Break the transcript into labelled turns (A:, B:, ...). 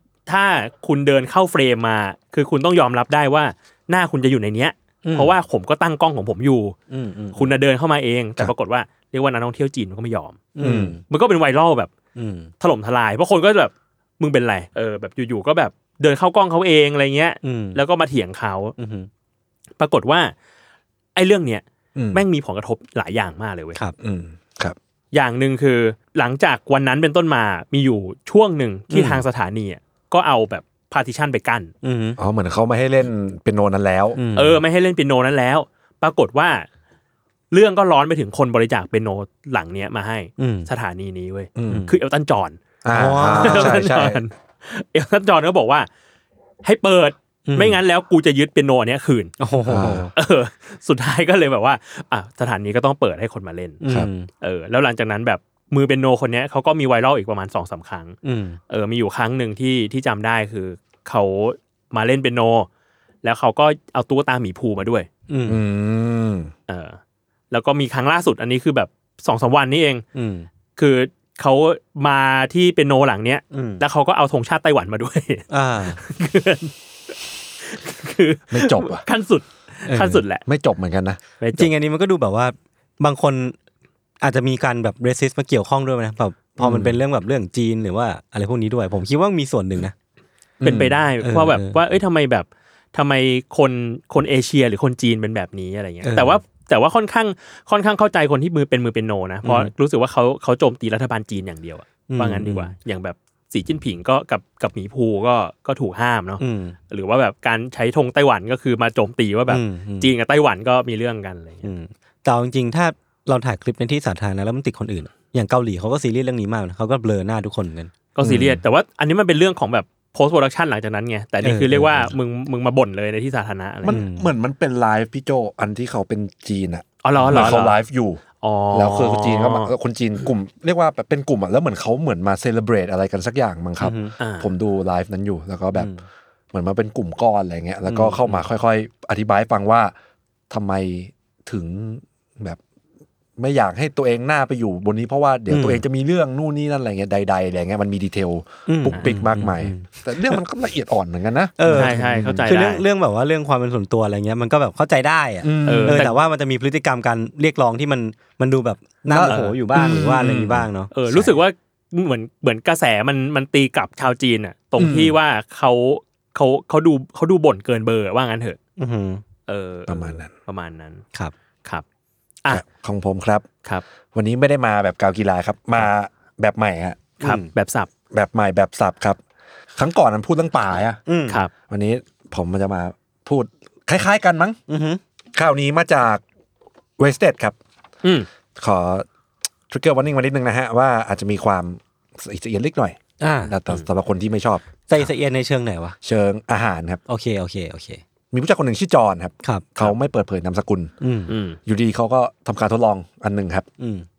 A: ถ้าคุณเดินเข้าเฟรมมา คือคุณต้องยอมรับได้ว่าหน้าคุณจะอยู่ในเนี้ย เพราะว่าผมก็ตั้งกล้องของผมอยู่
B: อืมอืม
A: คุณน่ะเดินเข้ามาเอง แต่
C: ครับ
A: ปรากฏว่าเรียกว่านักท่องเที่ยวจีนมันก็ไม่ยอม
B: อืม
A: มันก็เป็นไวรัลแบบ
B: อืม
A: ถล่มทลาย เพราะคนก็แบบมึงเป็นไร เออ แบบอยู่ๆก็แบบเดินเข้ากล้องเขาเองอะไรเงี้ย
B: อืม
A: แล้วก็มาเถียงเขา
B: อืม
A: ปรากฏว่า ไอ้เรื่องเนี้ย
C: อืม
A: แม่งมีผลกระทบหลายอย่างมากเลยเว้ย
B: ครับ
C: อืมครับ
A: อย่างหนึ่งคือหลังจากวันนั้นเป็นต้นมามีอยู่ช่วงหนึ่งที่
B: อืม
A: ทางสถานีอะก็เอาแบบพาร์ติชันไปกั้น
B: อืม
C: อ๋อ เหมือนเขาไม่ให้เล่นเป็นโนนั้นแล้ว
B: ม
A: เออไม่ให้เล่นเปียโนนั้นแล้ว ปรากฏว่า เรื่องก็ร้อนไปถึงคนบริจาคเปียโนหลังเนี้ยมาให้
B: อืม
A: สถานีนี้เว้ย
C: อืม
A: คือเอลตันจอห์น
C: อ่า
B: อ๋อ
C: ใช่ใช่
A: เอลตันจอห์นก็บอกว่า ให้เปิด
B: อื
A: ไม่งั้นแล้วกูจะยึดเปียโนอันเนี้ยคืน
B: โอ้โห
A: เออ สุดท้ายก็เลยแบบว่าอ่ะสถานนี้ก็ต้องเปิดให้คนมาเล่น
B: ครับ
A: เออ แล้วหลังจากนั้นแบบมือเปียโนคนเนี้ยเขาก็มีไวรัลอีกประมาณสองสามครั้ง
B: อืม
A: เออมีอยู่ครั้งหนึ่งที่ที่จำได้คือเขามาเล่นเปียโน แล้วเขาก็เอาตุ๊กตาหมีภูมาด้วย
B: อืม
C: อืม
A: เออ แล้วก็มีครั้งล่าสุดอันนี้คือแบบสองสามวันนี้เอง
B: อืม
A: คือเขามาที่เปียโนหลังเนี้ย
B: อืม
A: แล้วเขาก็เอาธงชาติไต้หวันมาด้วย
B: อ่า
A: คือ
C: ไม่จบอ่ะ
A: ขั้นสุด
B: เออ
A: ขั้นสุดแหละ
C: ไม่จบเหมือนกันนะ
A: ไม่
B: จริงอันนี้มันก็ดูแบบว่าบางคนอาจจะมีการแบบเรสซิสมาเกี่ยวข้องด้วยนะแบบพอมันเป็นเรื่องแบบเรื่องจีนหรือว่าอะไรพวกนี้ด้วย ผมคิดว่ามีส่วนหนึ่งนะ
A: เป็นไปได้
B: เออ
A: ว่าแบบ
B: เออ
A: ว่าเอ้ยทำไมแบบทำไมคนคนเอเชียหรือคนจีนเป็นแบบนี้อะไรเงี้ย
B: เออ
A: แต่ว่าแต่ว่าค่อนข้างค่อนข้างเข้าใจคนที่มือเป็นมือเป็นโนนะเพราะ
B: อืม
A: รู้สึกว่าเขาเขาโจมตีรัฐบาลจีนอย่างเดียวอะ
B: อืม
A: ว่างั้นดีกว่า อย่างแบบสีจิ้นผิงก็กับกับหมีภูก็ก็ถูกห้ามเนาะ
B: อืม
A: หรือว่าแบบการใช้ธงไต้หวันก็คือมาโจมตีว่าแบบ
B: อืมอืม
A: จีนกับไต้หวันก็มีเรื่องกันอะไรเงี้ย
B: อืมแต่เอาจริงๆถ้าเราถ่ายคลิปในที่สาธารณะแล้วมันติดคนอื่น อย่างเกาหลีเขาก็ซีเรียสเรื่องนี้มากนะเขาก็เบลอหน้าทุกคนเหมือนกัน
A: ก็ซีเรียสแต่ว่าอันนี้มันเป็นเรื่องของแบบ post production หลังจากนั้นไงแต่นี่
B: เออ
A: คือเรียกว่า
B: เออ
A: มึงมึงมาบ่นเลยในที่สาธารณะอะไร
C: มัน
A: เงี้ย
C: เหมือนมันเป็นไลฟ์พี่โจอันที่เขาเป็นจีนอ่ะ
A: อ๋อเหรอ
C: เห
A: เหร
C: มือ
A: อน เหร
C: เขา
A: อ
C: ไลฟ์อยู่
A: อ๋อ
C: แล้วคือคนจีนก็มาคนจีนกลุ่ม เรียกว่าแบบเป็นกลุ่มอ่ะแล้วเหมือนเขาเหมือนมาเซเลบรตอะไรกันสักอย่างมั้งครับ
A: อ่า
C: ผมดูไลฟ์นั้นอยู่ แล้วก็แบบเหมือนมาเป็นกลุ่มก้อนอะไรเงี้ยแล้วก็เข้ามาค่อยๆ อธิบายให้ฟังว่าทำไมถึงแบบไม่อยากให้ตัวเองหน้าไปอยู่บนนี้เพราะว่าเดี๋ยว
B: อืม
C: ตัวเองจะมีเรื่องนู่นนี่นั่นอะไรเงี้ยใดๆอะไรเงี้ยมันมีดีเทล
B: อืม
C: ปุกปิกมากมายแต่เรื่องมันก็ละเอียดอ่อนเหมือนกันนะ
B: เออ
A: ใช่ใช่เข้าใจ
B: คือ
A: ได้
B: เรื่องเรื่องแบบว่าเรื่องความเป็นส่วนตัวอะไรเงี้ยมันก็แบบเข้าใจได้อะ
A: เออ
B: เออ
A: แต่
B: แต่ว่ามันจะมีพฤติกรรมการเรียกร้องที่มันมันดูแบบน่าโมโหอยู่บ้างหรือว่าอะไรนี้บ้างเนาะ
A: เออรู้สึกว่าเหมือนเหมือนกระแสมันมันตีกลับชาวจีนอ่ะ ตรง
C: อืม
A: ที่ว่าเขาเขาเขาดูเขาดูบ่นเกินเบอร์ว่างั้นเถอะ
B: อือหือ
A: เออ
C: ประมาณนั้น
A: ประมาณนั้น
B: ครับ
A: ครับ อ่ะ
C: ของผมครับ
A: ครับ
C: วันนี้ไม่ได้มาแบบกาวกีฬาครับ มาแบบใหม่ฮะ
A: ครับ
C: อืม
A: แบบสับ
C: แบบใหม่แบบสับครับ ครั้งก่อนมันพูดเรื่องป่าอะ
B: อืม
A: ครับ
C: วันนี้ผมมันจะมาพูดคล้าย ๆ กันมั้ง
B: อือหือ
C: ข่าวนี้มาจากเวสเ e ดครับ
A: อืม
C: ขอทริกเกอร์วันนิ่งมานิดนึงนะฮะ ว่าอาจจะมีความละเอียดเล็กหน่อย
B: อ่า
C: แต่แต่สำหรับคนที่ไม่ชอบ
B: ใจสะเอียนในเชิงไหนวะ
C: เชิงอาหารครับ
B: โอเคโอเคโอเค
C: มีผู้ชายคนหนึ่งชื่อจอห์นครับ
B: ครับ
C: เขาไม่เปิดเผยนามสกุล
B: อืม
A: อืม
C: อยู่ดีเขาก็ทำการทดลองอันหนึ่งครับ
B: อืม